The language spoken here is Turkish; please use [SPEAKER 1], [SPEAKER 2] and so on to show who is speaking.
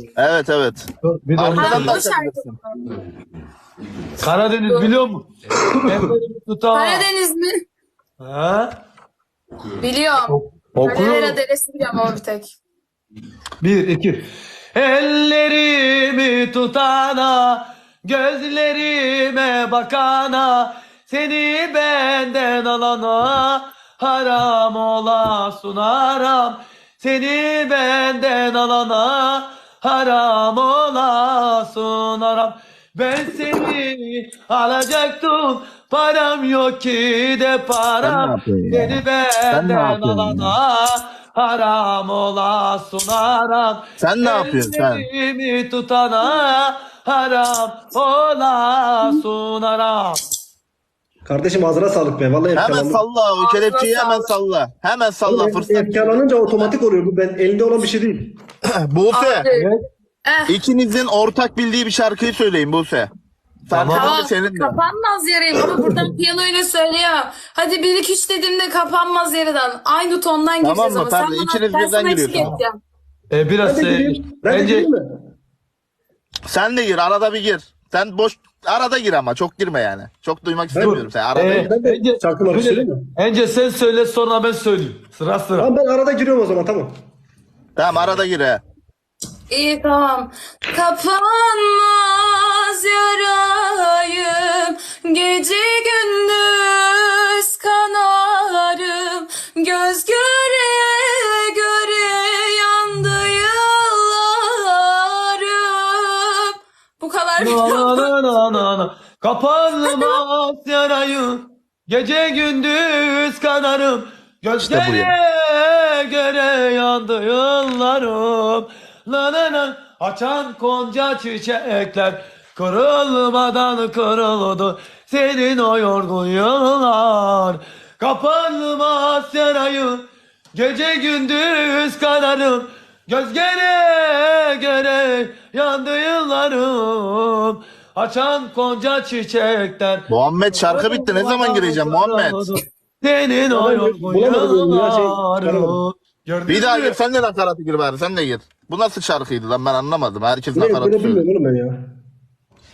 [SPEAKER 1] Evet evet.
[SPEAKER 2] Dur, Bir de onu
[SPEAKER 1] Arkadan da
[SPEAKER 3] bu şarkı.
[SPEAKER 1] açabilirsin.
[SPEAKER 2] Karadeniz biliyor musun?
[SPEAKER 3] Karadeniz mi?
[SPEAKER 2] Ha?
[SPEAKER 3] Biliyorum.
[SPEAKER 2] Okuyor.
[SPEAKER 3] Karadeniz deresi biliyorum ama bir tek.
[SPEAKER 2] Bir, iki. Ellerimi tutana, gözlerime bakana, seni benden alana, haram ola sunarım. Seni benden alana, haram ola sunarım. Ben seni alacaktım, param yok ki de param.
[SPEAKER 1] ne
[SPEAKER 2] benden alana, haram ola sunarım.
[SPEAKER 1] Sen ne yapıyorsun sen?
[SPEAKER 2] Tutana haram ola sunarım.
[SPEAKER 4] Kardeşim ağzına sağlık be. Vallahi
[SPEAKER 1] Hemen
[SPEAKER 4] efkarlandım.
[SPEAKER 1] salla o kelepçeyi hemen salla. Hemen salla
[SPEAKER 4] Oğlum,
[SPEAKER 1] fırsat.
[SPEAKER 4] Efkarlanınca otomatik oluyor bu. Ben elinde olan bir şey değil.
[SPEAKER 1] Buse
[SPEAKER 3] Abi. Eh,
[SPEAKER 1] ikinizin ortak bildiği bir şarkıyı söyleyin Buse.
[SPEAKER 2] Tamam.
[SPEAKER 3] Tamam.
[SPEAKER 1] senin de.
[SPEAKER 3] Kapanmaz yarayım ama buradan piyanoyla söyleyemem. Hadi 1 2 3 dediğimde kapanmaz yarıdan. Aynı tondan
[SPEAKER 1] Tamam
[SPEAKER 3] gireceğiz
[SPEAKER 1] mı?
[SPEAKER 3] ama. Sen
[SPEAKER 1] Ferdi,
[SPEAKER 3] bana,
[SPEAKER 1] ikiniz
[SPEAKER 3] ben
[SPEAKER 1] birden
[SPEAKER 3] eşlik
[SPEAKER 1] giriyorsunuz.
[SPEAKER 3] edeceğim.
[SPEAKER 2] E biraz
[SPEAKER 4] Ben de
[SPEAKER 2] e,
[SPEAKER 4] gireyim. Ben de
[SPEAKER 2] bence
[SPEAKER 4] gireyim mi?
[SPEAKER 1] Sen de gir arada bir gir. Sen boş arada gir ama çok girme yani. Çok duymak istemiyorum sen arada
[SPEAKER 2] e,
[SPEAKER 1] gir.
[SPEAKER 4] Ben de
[SPEAKER 2] önce,
[SPEAKER 4] şarkı marşı söyleyeyim mi?
[SPEAKER 2] önce sen söyle sonra ben söyleyeyim. Sıra sıra.
[SPEAKER 4] Tamam ben arada giriyorum o zaman tamam.
[SPEAKER 1] Tamam arada gir he.
[SPEAKER 3] İyi tamam. Kapanmaz yarayım. Gece gündüz kanarım. Göz göre göre yandı yıllarım. Bu kadar
[SPEAKER 2] Na
[SPEAKER 3] biliyorum.
[SPEAKER 2] na na na na. Kapanmaz yarayı Gece gündüz kanarım Gözlere göre yandı yıllarım La la la Açan konca çiçekler Kırılmadan kırıldı. Senin o yorgun yıllar Kapanmaz yarayı Gece gündüz kanarım Göz göre göre yandı yıllarım. Açan konca çiçekten
[SPEAKER 1] Muhammed şarkı bitti. Ne zaman gireceğim Muhammed?
[SPEAKER 2] Senin o yorgun
[SPEAKER 4] bulamadım. Ya, şey,
[SPEAKER 2] yıllarım.
[SPEAKER 1] Bir daha gir sen de nakaratı gir bari? Sen de gir. Bu nasıl şarkıydı lan ben anlamadım. Herkes
[SPEAKER 4] Ne,
[SPEAKER 1] nakaratı
[SPEAKER 4] böyle bilmiyorum oğlum ben ya.